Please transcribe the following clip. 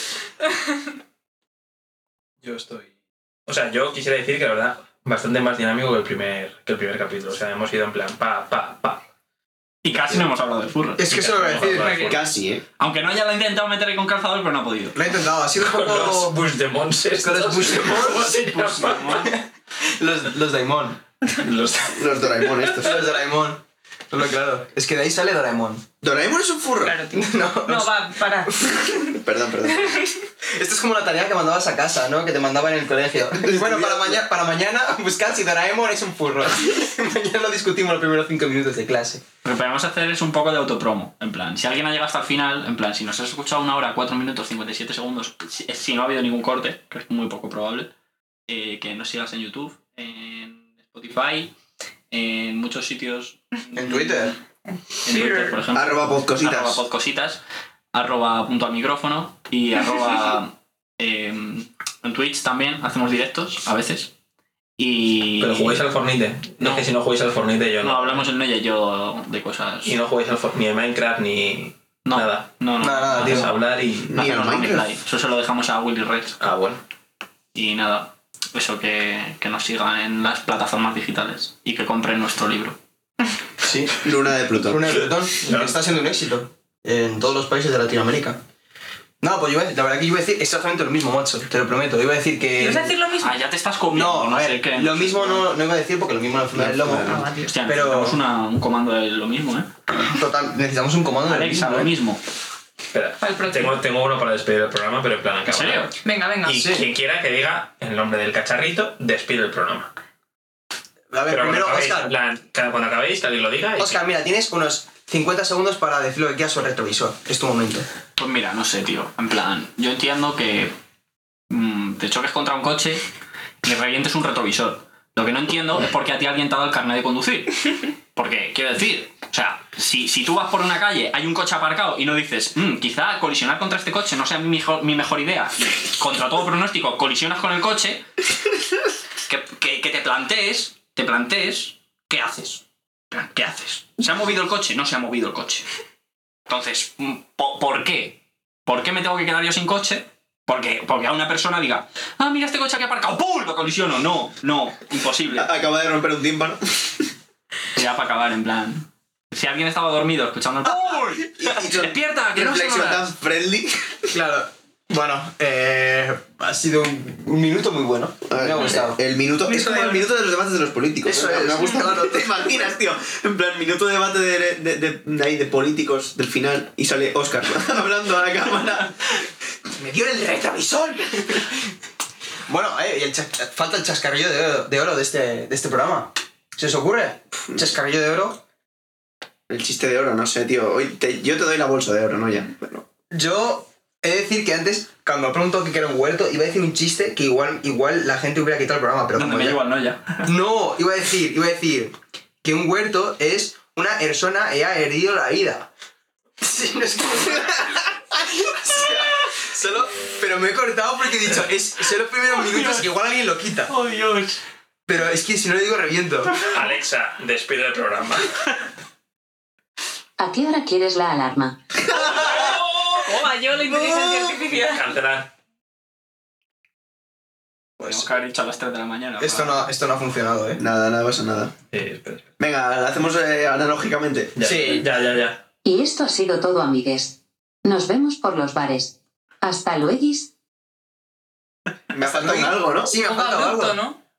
Yo estoy. O sea, yo quisiera decir que la verdad, bastante más dinámico que el primer, que el primer capítulo. O sea, hemos ido en plan pa, pa, pa. Y casi no hemos hablado de furros. Es que eso lo voy a decir. Casi, ¿eh? Aunque no ya lo he intentado meter con calzador, pero no ha podido. Lo he intentado, ha sido un Con los poco. Bush Oh, pues de Monses. Con los Bushdemons, ¿Cómo se pues, llama? Los, los Daimon. Los- Los Doraemon estos. Los Doraemon. No, claro. Es que de ahí sale Doraemon. Doraemon es un furro. Claro, tío. No, No, va, para. Eh, Perdón, perdón. Esto es como la tarea que mandabas a casa, ¿no? Que te mandaban en el colegio. Bueno, para, maña- para mañana buscad si Doraemon es un furro. mañana lo discutimos los primeros cinco minutos de clase. Lo que podemos hacer es un poco de autopromo. En plan, si alguien ha llegado hasta el final, en plan, si nos has escuchado una hora, 4 minutos, 57 segundos, si, eh, si no ha habido ningún corte, que es muy poco probable, eh, que nos sigas en YouTube, en Spotify, en muchos sitios. En Twitter. En Twitter, por ejemplo. Arroba podcositas. Arroba podcositas. Arroba punto a micrófono. Y arroba. eh, en Twitch también hacemos directos, a veces. Y. Pero jugáis al Fornite. No. No. Es que si no jugáis al Fornite, yo No, no. hablamos en ella y yo de cosas. Y no jugáis al Fortnite, ni al Minecraft, ni No, nada. No, no. Nada, nada, tío. Vais a hablar y. No Ni al hacemos Rocket Minecraft. Live. Eso se lo dejamos a Willy Red. Ah, bueno. Y nada, eso que, que nos sigan en las plataformas digitales y que compren nuestro libro. Sí. Luna de Plutón. Luna de Plutón, que está siendo un éxito en todos los países de Latinoamérica. No, pues yo, iba- la verdad que yo iba a decir exactamente lo mismo, macho, te lo prometo. Iba a decir que. ¿Ibas a decir lo mismo? Ah, ya te estás No, copiando. a sé ver, qué. lo mismo no, no iba a decir porque lo mismo no enfermedad del lomo. Claro. Hostia, pero- necesitamos una- un comando de lo mismo, ¿eh? Total, necesitamos un comando de Alexa, lo ¿eh? mismo. Espera. Al próximo. Tengo, tengo uno para despedir el programa, pero en plan ¿En acaba. serio? Ah, Venga, venga. Y quien quiera que diga el nombre del cacharrito, despide el programa. A ver, Pero primero, cuando acabéis, Oscar. la- cada- cuando acabéis, que alguien lo diga. y- Oscar, mira, tienes unos 50 segundos para decir lo que quieras sobre el retrovisor. Es tu momento. Pues mira, no sé, tío. En plan, yo entiendo que mm, te choques contra un coche y revientes un retrovisor. Lo que no entiendo es por qué a ti alguien te ha dado el carnet de conducir. Porque, quiero decir, o sea, si, si tú vas por una calle, hay un coche aparcado y no dices, "Mm, quizá colisionar contra este coche no sea mi mejor, mi mejor idea, y contra todo pronóstico, colisionas con el coche, que, que- que te plantees, te plantees, ¿qué haces? En plan, ¿Qué haces? ¿Se ha movido el coche? No se ha movido el coche. Entonces, mm, po- ¿por qué? ¿Por qué me tengo que quedar yo sin coche? Porque, porque a una persona diga, ah, mira este coche aquí aparcado, ¡pum! Lo colisiono. No, no, imposible. Acaba de romper un tímpano. Ya para acabar, en plan. Si alguien estaba dormido escuchando el. ¡Uy! ¡Despierta! ¡Que no son Reflexión horas! tan friendly. Claro. Bueno, eh, ha sido un, un minuto muy bueno. Eh, Me ha gustado. El minuto. Es como el minuto de los debates de los políticos. Eso Me ha- es. Me ha gustado. No te imaginas, tío. En plan, minuto de debate de, de, de, de ahí, de políticos del final. Y sale Oscar hablando a la cámara. ¡Me dio el retrovisor! bueno, eh, y el chas- falta el chascarrillo de oro de, oro de este, de este programa. ¿Se os ocurre? Chascarrillo de oro. El chiste de oro, no sé, tío. Hoy te- yo te doy la bolsa de oro, ¿no? Ya. Pero- Yo he de decir que antes, cuando me preguntó que era un huerto, iba a decir un chiste que igual, igual la gente hubiera quitado el programa, pero Donde como me ya- llevo al Noya. No, iba a decir, iba a decir que un huerto es una persona que ha herido la vida. Sí, no es que... O sea, solo... Pero me he cortado porque he dicho, es, son los primeros minutos que igual alguien lo quita. ¡Oh, Dios! Pero es que si no lo digo, reviento. Alexa, despide el programa. ¿A qué hora quieres la alarma? Toma, yo la inteligencia artificial. Cancelar. Tenemos que haber dicho a las 3 de la mañana. Esto para- no, esto no ha funcionado, ¿eh? Nada, nada pasa nada. Sí, espera, espera. Venga, lo hacemos eh, analógicamente. Ya, Sí. Ya, ya, ya. Y esto ha sido todo, amigues. Nos vemos por los bares. Hasta luego. Me ha faltado un Ah, algo, ¿no? Sí, me ha Poco faltado abrupto, algo. ¿no?